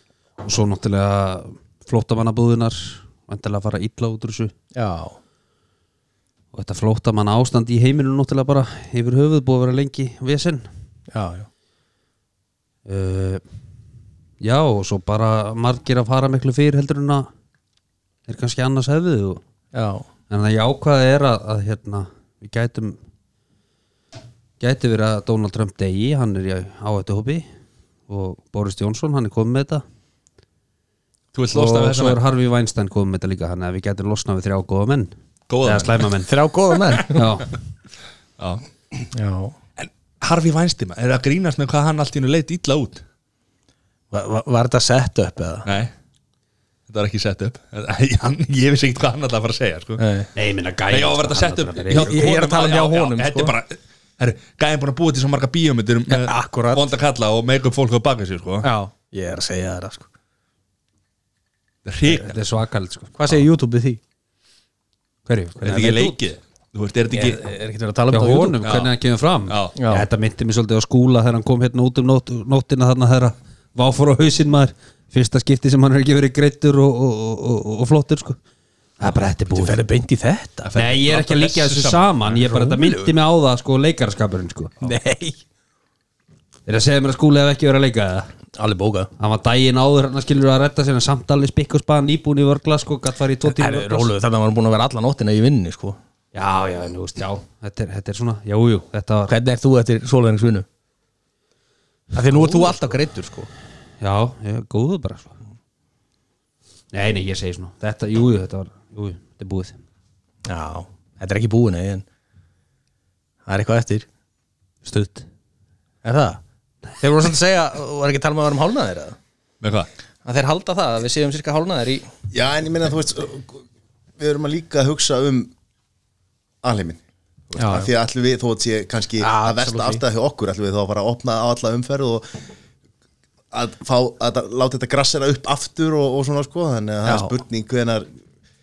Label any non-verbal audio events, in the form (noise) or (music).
og svo náttúrulega flóttamannabúðunar vandilega að fara illa út úr þessu já og þetta flóttamanna ástand í heiminu náttúrulega bara yfir höfuð búið að vera lengi vesinn Já, já uh, Já og svo bara margir að fara miklu fyrir heldur en að er kannski annars hefðið og, Já, en það jákvæða er að, að hérna, við gætum gæti verið að Donald Trump degi, hann er í áhættuhópi og Boris Jónsson, hann er komið með þetta þú vilt losna við og svo þessa er menn Harvey Weinstein komið með þetta líka þannig að við gætum losnað við þrjá góða menn Góða eða menn. slæma menn þrjá góða menn Já, Já. Já En Harfi Vænstima, er að grínast með hvað hann allt í hennu leit illa út? Var, var, var þetta sett upp eða? Nei, þetta var ekki sett upp (laughs) Hann- Ég vissi ekkert hvað hann alltaf var að segja sko. Nei nei, minna Nei, gæja já, var þetta sett upp Ég- ég er að tala um hjá honum, Þetta er sko. bara, herru, gæðin búin að búa til svo marga bíómyndir um eh, akkurat. vonda kalla og make up fólk á baka sér, sko Já, ég er að segja þér það sko Rík, Þetta er svakalit sko Hvað segir YouTube við því? Hverju? er þetta ekki leikið? Þú veist, er þetta ekki Er ekki verið að tala um Já, þetta á honum, Já. hvernig hann kemur fram Já. Já. Þetta myndi mér svolítið á skúla þegar hann kom hérna út um nótt, nóttina þarna þegar að váfór á hausinn maður fyrsta skipti sem hann er ekki verið greittur og, og, og, og, og flottur sko Það er bara þetta er Þú búið ferði beint í þetta Nei, ég er ekki að líka þessu saman Ég er bara þetta myndi mig á það sko leikarskapurinn sko Nei Er að segja mér að skúli hef ekki verið að leika það Alveg bókað Hann var daginn áður hann skilur að redda sér en samt alveg spikk og spaðan íbúin í vörglas sko, gatt farið í tvo tíma Herru, róluðu, þetta var hann búin að vera alla nóttina í vinninni sko. Já, já, en þú veist, já Þetta er, þetta er svona, já, jú, þetta var Hvernig er þú eftir sólverðingsvinnu? Þegar nú ert þú alltaf greittur sko. Já, ég er góður bara svo Nei, nei, ég segi svona Þetta, jú, jú, þetta var, jú, jú, þetta er búið Já, þetta er ekki búin nei, en það er eitthvað eftir Stutt Er það? Þeir voru svolítið að segja, var ekki að tala með að vera um hálnaðir eða? Með hvað? Að þeir halda það, að við séum cirka hálnaðir í Já, en ég minna, þú veist við erum að líka að hugsa um alheimin Já, af því að allir við, þó að sé kannski Ja, að versta absolutely. afstæða hjá okkur, allir við þá að fara að opna á alla umferð og að fá, að láta þetta grassera upp aftur og, og svona sko, þannig að það er Já. spurning hvenar,